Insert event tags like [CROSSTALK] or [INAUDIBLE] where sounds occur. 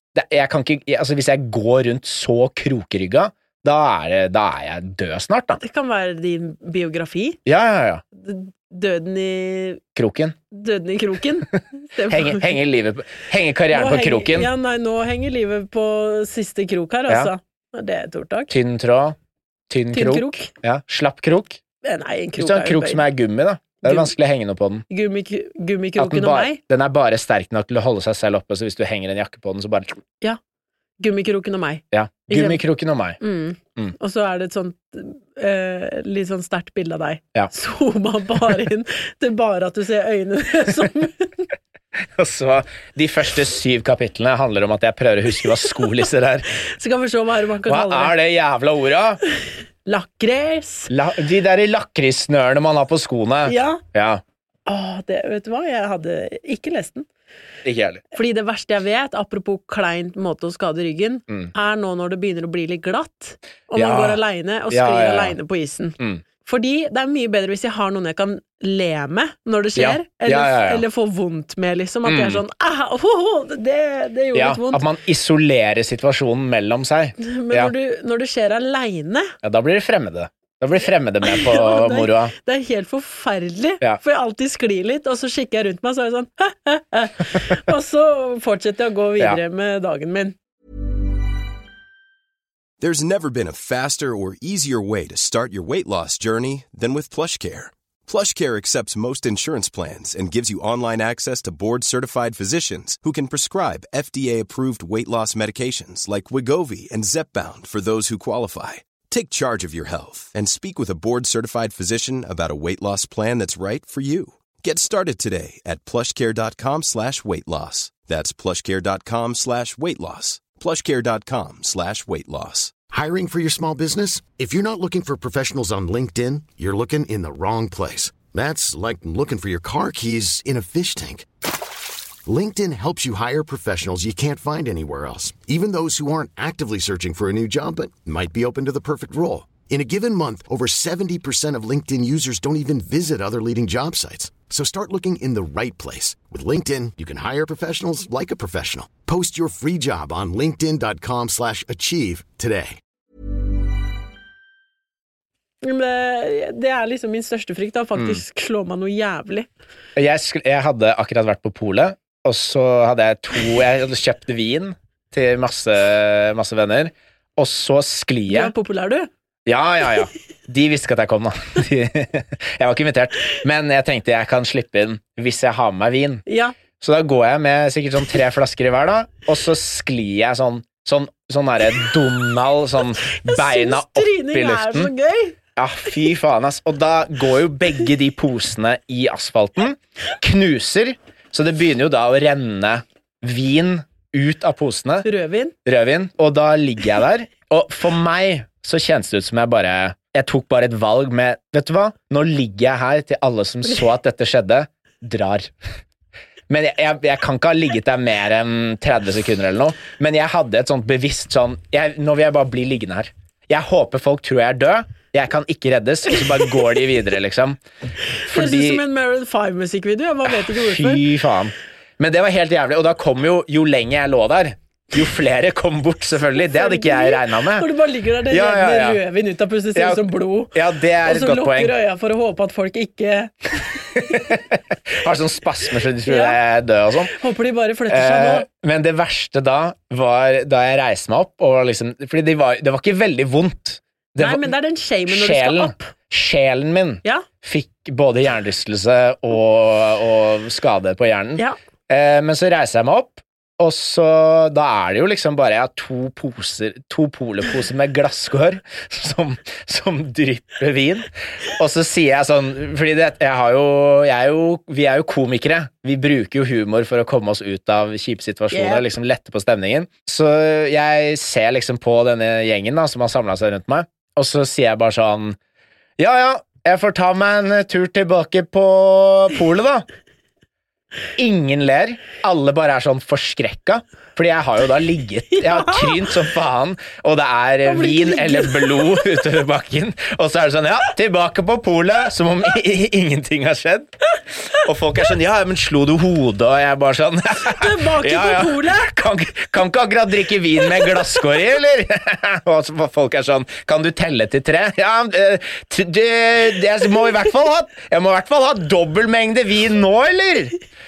Det, jeg kan ikke, jeg, altså, hvis jeg går rundt så krokrygga, da er, det, da er jeg død snart, da. Det kan være din biografi. Ja, ja, ja. Døden i Kroken. Døden i [LAUGHS] kroken. [LAUGHS] Henge, henger livet på, henger karrieren på kroken. Ja, nei, nå henger livet på siste krok her, altså. Det er et ordtak. Tynn tråd. Tynn, Tynn krok. krok. Ja. Slapp krok. Eh, Nei, en Hvis krok du har en er jo krok som er gummi, da. Det er Gummi. vanskelig å henge noe på den. Gummi, At den, Gummikroken og bare, meg. den er bare sterk nok til å holde seg selv oppe, så hvis du henger en jakke på den, så bare Gummikroken og meg. ja. Ikke sant? Gummikroken og meg. Mm. Mm. Og så er det et sånt eh, litt sånn sterkt bilde av deg. Ja. Zooma bare [LAUGHS] inn til bare at du ser øynene [LAUGHS] som [LAUGHS] Og så De første syv kapitlene handler om at jeg prøver å huske hva skolisser er. Så kan vi se hva er det man [LAUGHS] kan Hva kalle det. er det jævla orda? Lakris. La, de derre lakrissnørene man har på skoene. Ja. Ja, Åh, det, vet du hva, jeg hadde ikke lest den. Ikke jeg heller. Fordi det verste jeg vet, apropos kleint måte å skade ryggen, Mm. er nå når det begynner å bli litt glatt, og man Ja. går aleine og Ja, sklir ja, ja. aleine på isen. Mm. Fordi det er mye bedre hvis jeg har noen jeg kan le med når det skjer, Ja. Ja, Eller, ja, ja. eller få vondt med, liksom. At Mm. jeg er sånn ah, ho, ho, det, det gjorde Ja, litt vondt. at man isolerer situasjonen mellom seg. [LAUGHS] Men ja. når, du, når det skjer aleine, [LAUGHS] Ja, da blir det fremmede. Da blir fremmede med på Ja, det- moroa. det er helt forferdelig. Ja. For jeg alltid sklir litt, og så kikker jeg rundt meg, og så er jeg sånn [LAUGHS] Og så fortsetter jeg å gå videre med dagen min. There's never been a faster or easier way to start your weight loss journey than with PlushCare. PlushCare accepts most insurance plans and gives you online access to board-certified physicians who can prescribe FDA-approved weight loss medications like Wigovi and Zepbound for those who qualify. Take charge of your health and speak with a board-certified physician about a weight loss plan that's right for you. Get started today at plushcare.com slash weight loss. That's plushcare.com slash weight loss. plushcare.com slash weight loss. Hiring for your small business? If you're not looking for professionals on LinkedIn, you're looking in the wrong place. That's like looking for your car keys in a fish tank. LinkedIn helps you hire professionals you can't find anywhere else, even those who aren't actively searching for a new job but might be open to the perfect role. In a given month, over 70% of LinkedIn users don't even visit other leading job sites. So start looking in the right place. With LinkedIn, you can hire professionals like a professional. Post your free job on linkedin.com slash achieve today. Men Det, det er liksom min største frykt. Da. Faktisk Mm. slå meg noe jævlig. Jeg, skulle, jeg hadde akkurat vært på polet, og så hadde jeg to Jeg hadde kjøpt vin til masse, masse venner, og så sklir Du jeg er populær, du. Ja, ja, ja. De visste ikke at jeg kom, da. [LAUGHS] De, jeg var ikke invitert. Men jeg tenkte jeg kan slippe inn hvis jeg har med meg vin. Ja. Så da går jeg med sikkert sånn tre flasker i hver, da, og så sklir jeg sånn Sånn, sånn derre Donald, sånn Syns beina opp i trining er så luften. gøy! Ja, fy faen, ass. Og da går jo begge de posene i asfalten, knuser, så det begynner jo da å renne vin ut av posene Rødvin. rødvin, og da ligger jeg der. Og for meg så kjennes det ut som jeg bare Jeg tok bare et valg med Vet du hva, nå ligger jeg her til alle som så at dette skjedde, drar. Men jeg, jeg, jeg kan ikke ha ligget der mer enn 30 sekunder eller noe. Men jeg hadde et sånt bevisst sånn jeg, Nå vil jeg bare bli liggende her. Jeg håper folk tror jeg er død. Jeg kan ikke reddes, og så bare går de videre, liksom. Høres ut som en Maroon 5-musikkvideo. Jeg bare vet ikke hvorfor. Fy faen. Men det var helt jævlig, og da kom jo jo lenger jeg lå der, jo flere kom bort, selvfølgelig. Det hadde ikke jeg regna Når med. du bare ligger der, det Ja, ja, renner ja. rødvin ut av plutselig ser Ja. ut som blod. Ja, det er Og et så godt poeng. lukker øya for å håpe at folk ikke Har sånn spasmer så de tror Ja. jeg er død og sånn. Håper de bare flytter seg nå. Eh, men det verste da var da jeg reiste meg opp, og liksom Fordi det var, det var ikke veldig vondt. Det Nei, var- men det er den shamen når du skal sjelen, opp. sjelen min Ja, fikk både hjernerystelse og, og skade på hjernen. ja. Eh, men så reiser jeg meg opp, og så da er det jo liksom bare jeg har to poser, to poleposer med glasskår [LAUGHS] som, som drypper vin. Og så sier jeg sånn, fordi det, jeg har jo, jeg er jo, vi er jo komikere. Vi bruker jo humor for å komme oss ut av kjipe situasjoner, Yeah. liksom lette på stemningen. Så jeg ser liksom på denne gjengen da, som har samla seg rundt meg, og så sier jeg bare sånn, ja, ja, jeg får ta meg en eh, tur tilbake på polet da. Ingen ler. Alle bare er sånn forskrekka. Fordi jeg har jo da ligget Jeg [LAUGHS] har trynt som faen, og det er eh, Da blir det vin ligget. eller blod [LAUGHS] utover bakken. Og så er det sånn Ja, tilbake på polet! Som om i- [LAUGHS] i- ingenting har skjedd. Og folk er sånn Ja, men slo du hodet? Og jeg er bare sånn [LAUGHS] Tilbake på polet! Kan, ikke- kan ikke akkurat drikke vin med glasskår i, eller? [LAUGHS] Og så folk er sånn Kan du telle til tre? Ja, eh, t- det, det jeg må i hvert fall ha Jeg må i hvert fall ha dobbel mengde vin nå, eller?